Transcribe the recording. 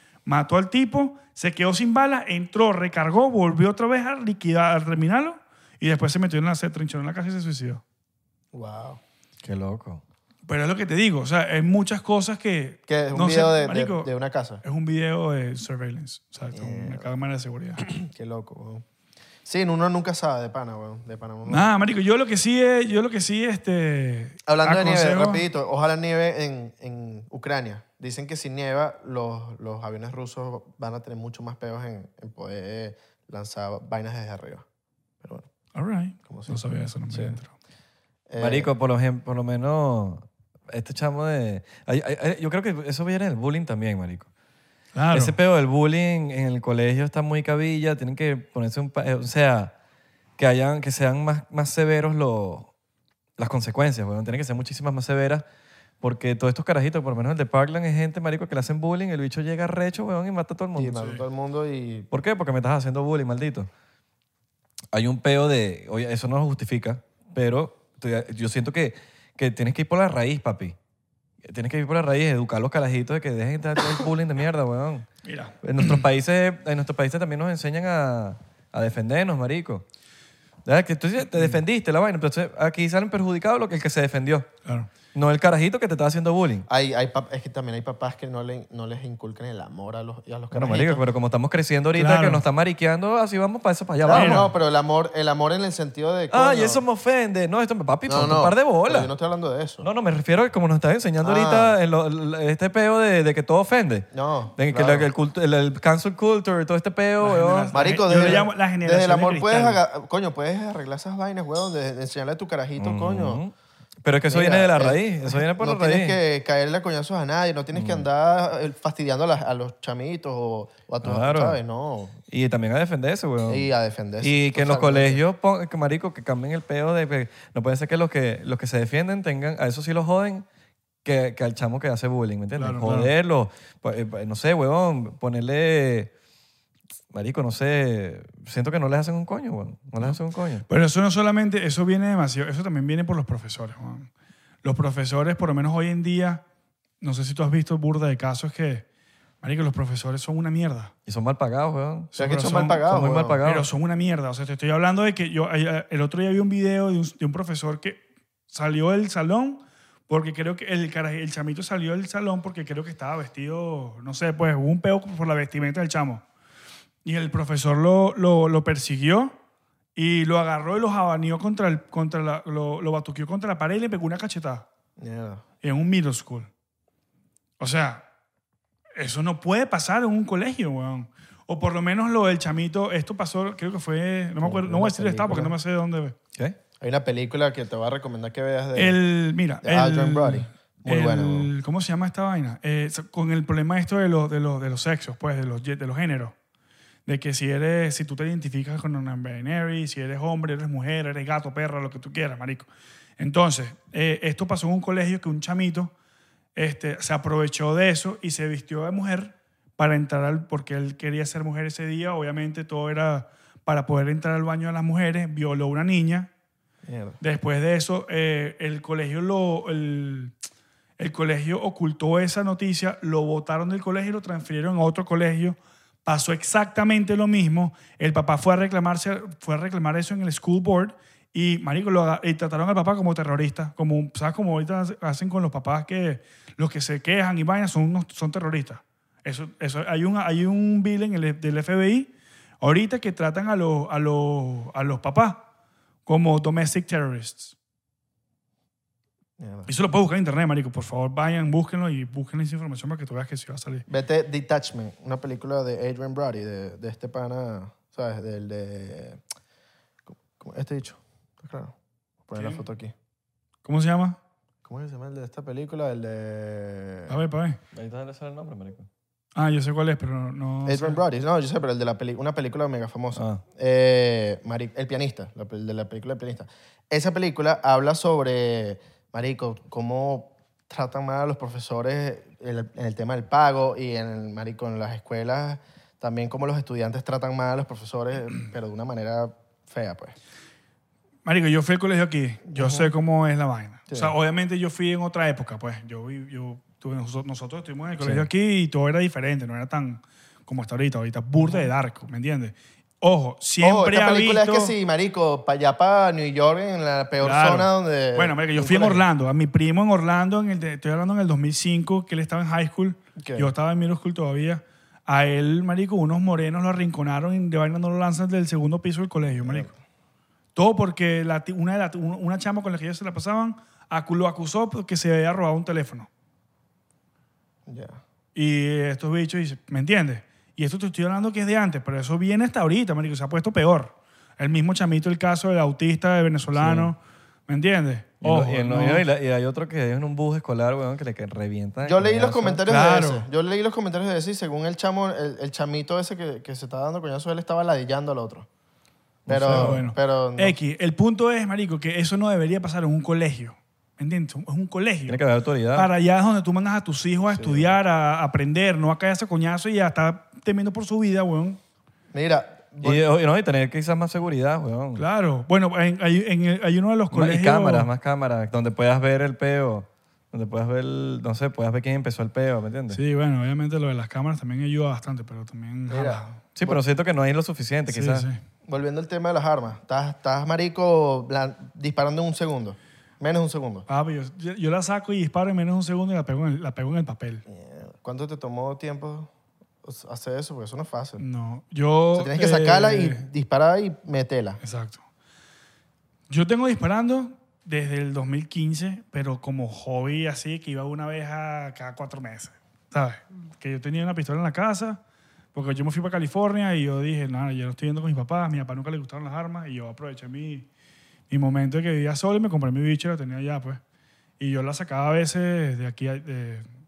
Mató al tipo, se quedó sin balas, entró, recargó, volvió otra vez a liquidar, a terminarlo y después se metió en la se trinchó en la casa y se suicidó. Wow. Qué loco. Pero es lo que te digo, o sea, hay muchas cosas que... Que es un Eh, no sé, video de, de- marico, de una casa. Es un video de surveillance, o sea, con una cámara de seguridad. Qué loco, güey. Sí, uno nunca sabe de pana, weón. De pana. uno nunca- Nada, marico, yo lo que sí es, yo lo que sí, este... Hablando de nieve, aconsejo- rapidito, ojalá nieve en, en Ucrania. Dicen que si nieva, los, los aviones rusos van a tener mucho más peos en, en poder lanzar vainas desde arriba. Pero bueno, All right. como si... No sabía eso, no me Sí. entro. Eh, Marico, por, lo ejem- por lo menos, este chamo de... ay, ay, ay, yo creo que eso viene del bullying también, marico. Claro. Ese pedo del bullying en el colegio está muy cabilla, tienen que ponerse un... pa- eh, O sea, que, hayan, que sean más, más severos los las consecuencias, weón. Tienen que ser muchísimas más severas porque todos estos carajitos, por lo menos el de Parkland, es gente, marico, que le hacen bullying, el bicho llega recho, weón, y mata a todo el mundo. Y mandó todo el mundo y... ¿Por qué? Porque me estás haciendo bullying, maldito. Hay un peo de, oye, eso no lo justifica, pero estoy- yo siento que, que tienes que ir por la raíz, papi. Tienes que ir por la raíz, educar a los carajitos de que dejen de hacer el bullying de mierda, weón. Mira, En nuestros países, en nuestros países también nos enseñan a, a defendernos, marico. Ya, Que tú dices, te defendiste la vaina, pero entonces aquí salen perjudicados los que- el que se defendió, claro. no el carajito que te está haciendo bullying. Hay, hay pap- es que también hay papás que no, le, no les inculcan el amor a los, y a los Bueno, carajitos. marico, pero como estamos creciendo ahorita, Claro. que nos está mariqueando, así vamos para eso, para allá. Claro, vamos. no, pero el amor, el amor en el sentido de... Ah, y coño, eso me ofende. No, esto me papi, no, ponte no, un par de pero bolas. Yo no estoy hablando de eso. No, no, me refiero a que como nos estás enseñando Ah. ahorita en lo- l- este peo de, de que todo ofende. No, De que claro. la- el, cultu- el- el cancel culture, todo este peo, weón. generación. Marico, Yo desde, le llamo la desde generación el de amor puedes, cristal. aga- coño, puedes arreglar esas vainas, weón, de, de enseñarle a tu carajito, coño. Ujú. Pero es que eso Mira, viene de la eh, raíz. Eso viene por no la raíz. Mm. tienes que caerle a coñazos a nadie, no tienes que andar eh, fastidiando a, las- a los chamitos o, o a tus Claro. ¿sabes? No. Y también a defenderse, weón. Y a defenderse. Y que en los totalmente. colegios, pon- que, marico, que cambien el peo de... que No puede ser que los que, los que se defienden tengan... A eso sí los joden que, que al chamo que hace bullying, ¿me entiendes? Claro, Joderlo. po- eh, po- No sé, huevón, ponerle... Marico, no sé... Siento que no les hacen un coño, huevón. No les hacen un coño. Pero eso no solamente, eso viene demasiado, eso también viene por los profesores, Juan. Los profesores, por lo menos hoy en día, no sé si tú has visto burda de casos que, marico, los profesores son una mierda. Y son mal pagados, huevón. O sea, que Pero son son- mal pagados. son muy mal weón. pagados. Claro. Pero son una mierda. O sea, te estoy hablando de que yo eh, el otro día vi un video de un, de un profesor que salió del salón porque creo que el, cara- el chamito salió del salón porque creo que estaba vestido, no sé, pues hubo un peo por la vestimenta del chamo. Y el profesor lo, lo, lo persiguió y lo agarró y lo jabaneó contra el, contra la, lo, lo batuqueó contra la pared y le pegó una cachetada Mierda. en un middle school. O sea, eso no puede pasar en un colegio, weón. O por lo menos lo del chamito, esto pasó, creo que fue, no me acuerdo, no voy a decir el estado porque no me sé de dónde. ¿Qué? Hay una película que te voy a recomendar que veas de... El, mira, de Adrian el, Brody. Muy el- bueno, weón. ¿Cómo se llama esta vaina? Eh, con el problema esto de los, de los, de los sexos, pues, de los, de los géneros. De que si eres, si tú te identificas con un non-binary, si eres hombre, eres mujer, eres gato, perra, lo que tú quieras, marico. Entonces, eh, esto pasó en un colegio que un chamito este, se aprovechó de eso y se vistió de mujer para entrar al, porque él quería ser mujer ese día, obviamente todo era para poder entrar al baño de las mujeres, violó a una niña, Mierda. Después de eso, eh, el colegio lo. El, el colegio ocultó esa noticia, lo votaron del colegio y lo transfirieron a otro colegio. Pasó exactamente lo mismo. El papá fue a reclamarse, fue a reclamar eso en el school board y, marico, lo aga- y trataron al papá como terrorista. Como, un- ¿Sabes cómo ahorita hace- hacen con los papás que los que se quejan y vainas son, unos- son terroristas? Eso, eso, hay, un, hay un bill en el, del FBI ahorita que tratan a los, a los, a los papás como domestic terrorists. Mierda. Eso lo puedes buscar en internet, marico. Por favor, vayan, búsquenlo y busquen esa información para que tú veas que sí va a salir. Vete Detachment, una película de Adrian Brody, de, de este pana, ¿sabes? Del de... ¿cómo- cómo- Este dicho, Está claro. Voy a poner la Sí. foto aquí. ¿Cómo se llama? ¿Cómo es que se llama el de esta película? El de... A ver, pa' ver. Ahí te sale el nombre, marico. Ah, yo sé cuál es, pero no- no... sé. Adrian Brody, no, yo sé, pero el de la peli una película mega famosa. Ah. Eh, mari- el pianista, la pel- de la película El pianista. Esa película habla sobre, marico, cómo tratan mal a los profesores en el, en el tema del pago y en, el- marico, en las escuelas también cómo los estudiantes tratan mal a los profesores, pero de una manera fea, pues. Marico, yo fui al colegio aquí. Yo sé cómo es la vaina. Sí. O sea, obviamente yo fui en otra época, pues. Yo, vi- yo tuve- noso- nosotros estuvimos en el Sí. colegio aquí y todo era diferente. No era tan como está ahorita. Ahorita es burda de dark, ¿me entiendes? Ojo, siempre Ojo, esta ha película visto... es que sí, marico, para allá, para New York, en la peor Claro. zona donde... Bueno, marico, yo fui en Nunca la- Orlando. A mi primo en Orlando, en el de- estoy hablando en el 2005, que él estaba en high school. Ok. Yo estaba en middle school todavía. A él, marico, unos morenos lo arrinconaron y de vaina no lo lanzan del segundo piso del colegio, marico. Todo porque la ti- una, de la- un- una chama con la que ellos se la pasaban acu- lo acusó porque se había robado un teléfono. Ya. Y estos bichos dicen, ¿me entiendes? Y esto te estoy hablando que es de antes, pero eso viene hasta ahorita, marico. Se ha puesto peor. El mismo chamito, el caso del autista, del venezolano. ¿Me entiendes? Y en lo- Ojo, y, en lo- no. y la- y hay otro que es en un bus escolar, weón, que le que revienta. Yo leí los comentarios Claro. de ese. Yo leí los comentarios de ese y según el chamo, el, el chamito ese que, que se estaba dando coñazo, él estaba ladillando al otro. Pero, Pero bueno. pero no. X, el punto es, marico, que eso no debería pasar en un colegio. ¿Me entiendes? Es un colegio. Tiene que haber autoridad. Para allá es donde tú mandas a tus hijos a estudiar, a aprender, no a caerse a coñazo y a estar temiendo por su vida, weón. mira, Y, voy- y no, y tener quizás más seguridad, weón. Claro. Bueno, en- hay, en el- hay uno de los Ma- colegios... Y cámaras, más cámaras, donde puedas ver el peo, donde puedas ver, el- no sé, puedas ver quién empezó el peo, ¿me entiendes? Sí, bueno, obviamente lo de las cámaras también ayuda bastante, pero también... mira, Sí, pero siento que no hay lo suficiente, Sí, quizás. sí. volviendo al tema de las armas. Estás, estás marico la- disparando en un segundo. Menos de un segundo. Papi, yo, yo la saco y disparo en menos de un segundo y la pego en el, la pego en el papel. Mierda. ¿Cuánto te tomó tiempo hacer eso? Porque eso no es fácil. No, yo... O sea, tienes que eh, sacarla y disparar y meterla. Exacto. Yo tengo disparando desde el 2015, pero como hobby así, que iba una vez a cada cuatro meses. ¿Sabes? Que yo tenía una pistola en la casa, porque yo me fui para California y yo dije, nada, yo no estoy yendo con mis papás, a mi papá nunca le gustaron las armas, y yo aproveché mi, mi momento de que vivía solo y me compré mi bicho y la tenía allá, pues. Y yo la sacaba a veces de aquí, a- de,